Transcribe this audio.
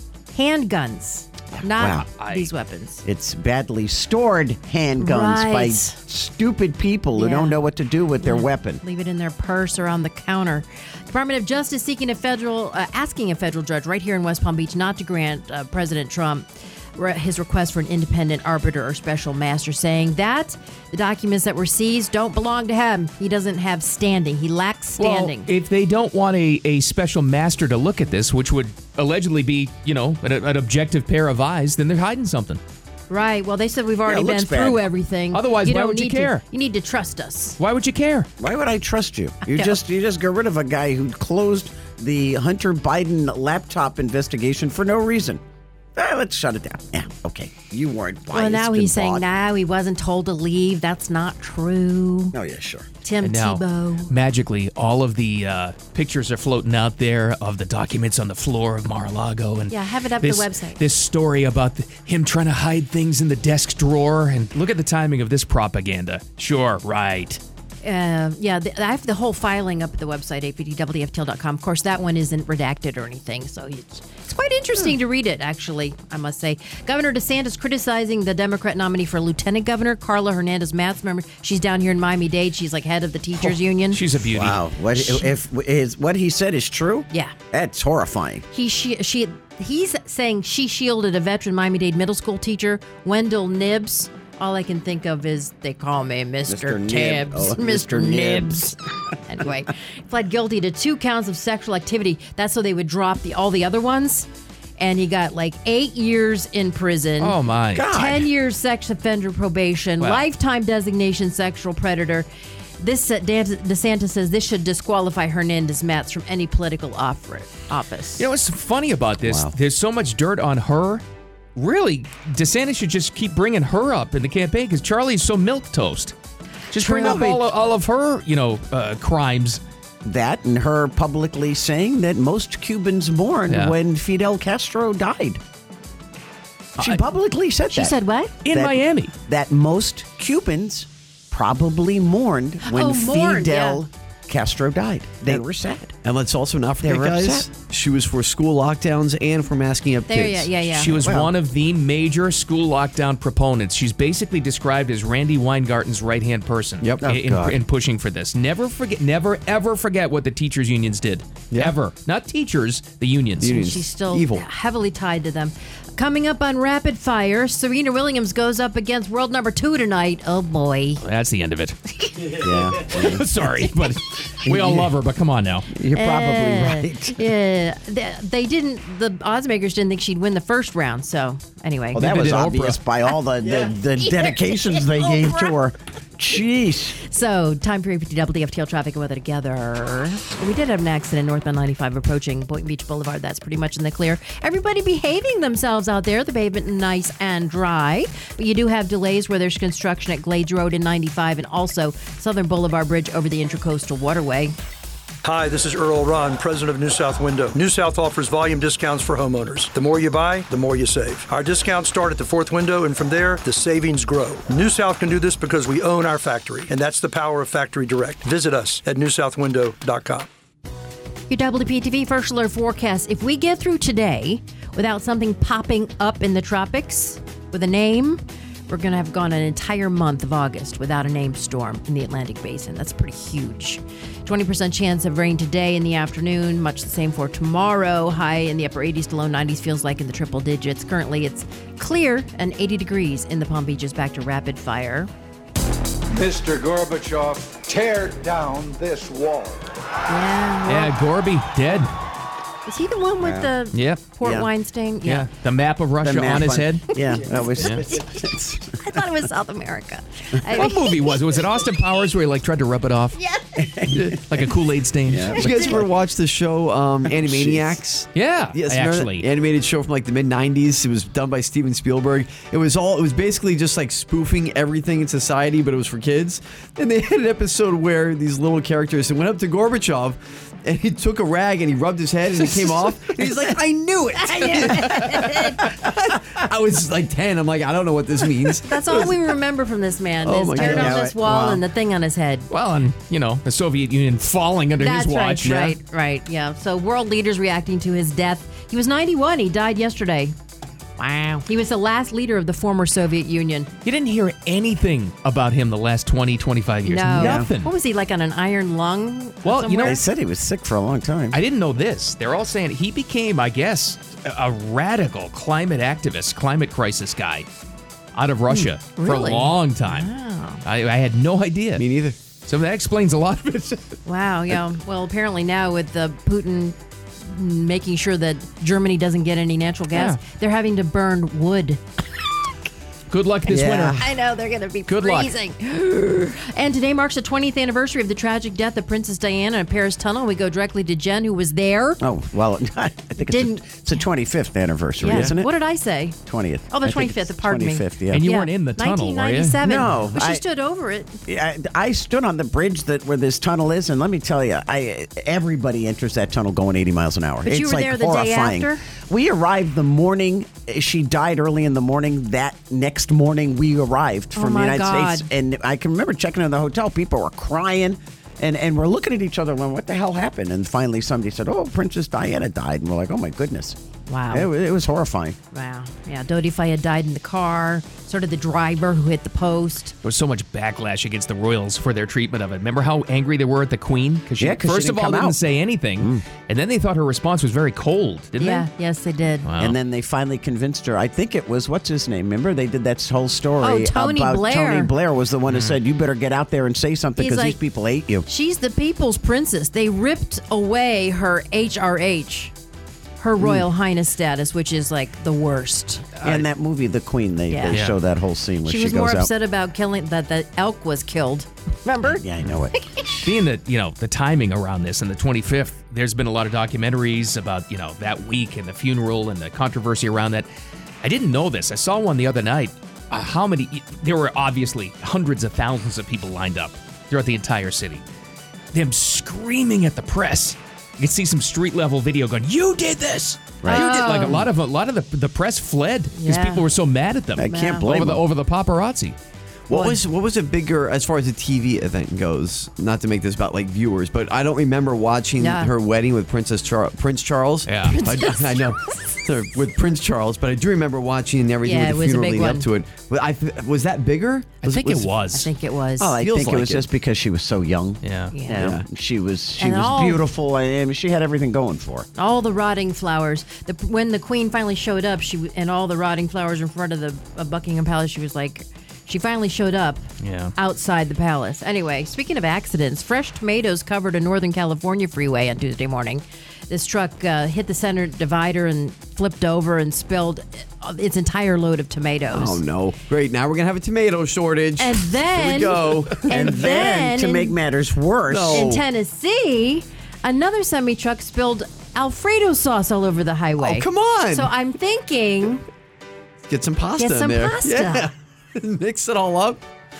Handguns, not Wow. these weapons. It's badly stored handguns by Right. stupid people who Yeah. don't know what to do with their weapon. Leave it in their purse or on the counter. Department of Justice seeking a federal, uh, asking a federal judge right here in West Palm Beach not to grant uh, President Trump re- his request for an independent arbiter or special master, saying that the documents that were seized don't belong to him. He doesn't have standing. He lacks standing. Well, if they don't want a, a special master to look at this, which would allegedly be, you know, an, an objective pair of eyes, then they're hiding something. right. Well, they said we've already it been looks through bad. everything. Otherwise, you why don't would you need to- care? you need to trust us. Why would you care? Why would I trust you? You know. just you just got rid of a guy who closed the Hunter Biden laptop investigation for no reason. Ah, let's shut it down. Yeah, okay. You weren't. well, biased, now been he's saying, bought. no, he wasn't told to leave. That's not true. Oh yeah, sure. Tim And now, Tebow. magically, all of the uh, pictures are floating out there of the documents on the floor of Mar-a-Lago, and Yeah, have it up the this, website. This story about the, him trying to hide things in the desk drawer, and look at the timing of this propaganda. Sure, right. Uh, yeah, the, I have the whole filing up at the website, apdwftl.com. Of course, that one isn't redacted or anything, so it's, it's quite interesting to read it, actually, I must say. Governor DeSantis criticizing the Democrat nominee for lieutenant governor, Carla Hernandez Math. Remember, she's down here in Miami Dade. She's like head of the teachers union. She's a beauty. Wow. Oh, What if is what he said is true? Yeah. That's horrifying. He, she, she, he's saying she shielded a veteran Miami Dade middle school teacher, Wendell Nibs. All I can think of is they call me Mr. Mr. Nib. Tibbs. Oh, Mr. Mr. Nibs. anyway, pled guilty to two counts of sexual activity. That's so they would drop the all the other ones. And he got like eight years in prison. Oh my. God. 10 years sex offender probation, Wow. lifetime designation sexual predator. This uh, Dan- DeSantis says this should disqualify Hernandez Matz from any political offer- office. You know what's funny about this? Wow. There's so much dirt on her. Really, DeSantis should just keep bringing her up in the campaign because Charlie's so milk toast. Just bring up True. all, all of her, you know, uh, crimes. That and her publicly saying that most Cubans mourned Yeah. when Fidel Castro died. She I- publicly said She that. said what? In Miami. That most Cubans probably mourned when Oh, mourned, Fidel Castro died. They were sad. And let's also not They forget, were guys, upset. she was for school lockdowns and for masking up There, yeah, kids. yeah, yeah. She was Well- one of the major school lockdown proponents. She's basically described as Randy Weingarten's right hand person Yep. i- Oh, in, God. in pushing for this. Never forget, never ever forget what the teachers' unions did. Yeah. Ever. Not teachers, the unions. Unions. She's still Evil. heavily tied to them. Coming up on Rapid Fire, Serena Williams goes up against world number two tonight. Oh boy. That's the end of it. Yeah. Sorry, but we all love her, but come on now. You're probably Eh, right. Yeah. They, they didn't, the oddsmakers didn't think she'd win the first round. So, anyway. Well, that Neither was did obvious Oprah. by all the, the, the Yeah. dedications they gave to Oprah. her. Jeez. So, time period 50 WDFTL traffic and weather together. We did have an accident northbound 95 approaching Boynton Beach Boulevard. That's pretty much in the clear. Everybody behaving themselves out there. The pavement nice and dry. But you do have delays where there's construction at Glades Road in 95 and also Southern Boulevard Bridge over the Intercoastal Waterway. Hi, this is Earl Ron, president of New South Window. New South offers volume discounts for homeowners. The more you buy, the more you save. Our discounts start at the fourth window, and from there, the savings grow. New South can do this because we own our factory, and that's the power of Factory Direct. Visit us at newsouthwindow.com. Your WPTV First Alert forecast. If we get through today without something popping up in the tropics with a name, we're going to have gone an entire month of August without a named storm in the Atlantic basin. That's pretty huge. 20% chance of rain today in the afternoon, much the same for tomorrow. High in the upper 80s to low 90s feels like in the triple digits. Currently, it's clear and 80 degrees in the Palm Beaches back to rapid fire. Mr. Gorbachev, tear down this wall. Yeah. Yeah, Gorby, dead. Is he the one with the Yeah. port Yeah. wine stain? Yeah. The map of Russia The on map his head. Yeah, that was. I thought it was South America. I- What movie was it? Was it Austin Powers where he like tried to rub it off? Yeah. Like a Kool-Aid stain? Did you guys ever watch the show um, Animaniacs? Yeah, Yes, remember that actually. animated show from like the mid '90s. It was done by Steven Spielberg. It was all. It was basically just like spoofing everything in society, but it was for kids. And they had an episode where these little characters went up to Gorbachev, and he took a rag and he rubbed his head and it came off. And he's like, "I knew it." I was like ten. I'm like, I don't know what this means. That's all we remember from this man Oh is my dirt God. on Yeah, this right. wall Wow. and the thing on his head. Well, and you know, the Soviet Union falling under That's his watch. right, right, right. Yeah. So world leaders reacting to his death. He was 91. He died yesterday. Wow. He was the last leader of the former Soviet Union. You didn't hear anything about him the last 20, 25 years. No. Nothing. What was he like on an iron lung? Well, you know- somewhere? They said he was sick for a long time. I didn't know this. They're all saying he became, I guess, a a radical climate activist, climate crisis guy out of Russia for a Hmm. really? long time. I, I had no idea. Me neither. So that explains a lot of it. Wow. Yeah. Well, apparently now with the Putin making sure that Germany doesn't get any natural gas, Yeah. they're having to burn wood. Good luck this Yeah. winter. I know they're going to be Good luck. freezing. and today marks the 20th anniversary of the tragic death of Princess Diana in Paris Tunnel. We go directly to Jen, who was there. Oh, well, I think it's, Didn't- a, it's a 25th anniversary, Yeah. isn't it? What did I say? 20th. Oh, the I think 25th, it's pardon me. 25th, yeah. And you weren't in the tunnel, were you? 1997. No, But she I- stood over it. I, I stood on the bridge that where this tunnel is, and let me tell you, I everybody enters that tunnel going 80 miles an hour. But it's you were like there the day horrifying. after? We arrived the morning she died early in the morning. That next morning, we arrived Oh from the my United God. States, and I can remember checking in the hotel. People were crying. And, and we're looking at each other, going, what the hell happened? And finally, somebody said, oh, Princess Diana died. And we're like, oh my goodness. Wow. It, wa- it was horrifying. Wow. Yeah, Dodifaya died in the car. Sort of the driver who hit the post. There was so much backlash against the royals for their treatment of it. Remember how angry they were at the queen? Because she Yeah, 'cause she first of didn't all come didn't out. Mm. say anything, and then they thought her response was very cold, didn't yeah, they? yes, they did. And then they finally convinced her. I think it was what's his name. Remember they did that whole story Oh, Tony about Blair. Tony Blair was the one who Mm-hmm. said you better get out there and say something He's because like- these people hate you. She's the people's princess. They ripped away her HRH, her Hmm. Royal Highness status, which is like the worst. In that movie, The Queen, they, Yeah. they Yeah. show that whole scene where She she, was goes more out. upset about killing that the elk was killed. Remember? Yeah, I know it. being that you know the timing around this and the 25th there's been a lot of documentaries about you know that week and the funeral and the controversy around that i didn't know this i saw one the other night uh, how many? There were obviously hundreds of thousands of people lined up throughout the entire city. Them screaming at the press. You could see some street level video going, "You did this! You did!" Like a lot of a lot of the, the press fled because Yeah. people were so mad at them. I can't blame over the them. over the paparazzi. What was what was a bigger as far as the TV event goes? Not to make this about like viewers, but I don't remember watching Yeah. her wedding with Princess Char- Prince Charles. Yeah. I, I know Sorry, with Prince Charles, but I do remember watching everything Yeah, with the it was a big funeral leading one. up to it. But I, was that bigger? I think it was. I think it was. Oh, I Feels think like it was it. just because she was so young. Yeah. Yeah. You know, She was she And was all- beautiful. I mean, she had everything going for her. all the rotting flowers. The, when the queen finally showed up, she w- and all the rotting flowers in front of the of Buckingham Palace. She was like, she finally showed up. Yeah. Outside the palace. Anyway, speaking of accidents, fresh tomatoes covered a Northern California freeway on Tuesday morning. This truck uh, hit the center divider and flipped over and spilled uh, its entire load of tomatoes. Oh no! Great. Now we're gonna have a tomato shortage. And then Here we go. And, then, to in- make matters worse, No. in Tennessee, another semi truck spilled Alfredo sauce all over the highway. Oh, come on. So I'm thinking, Get some pasta Get some in there. pasta. Yeah. Mix it all up.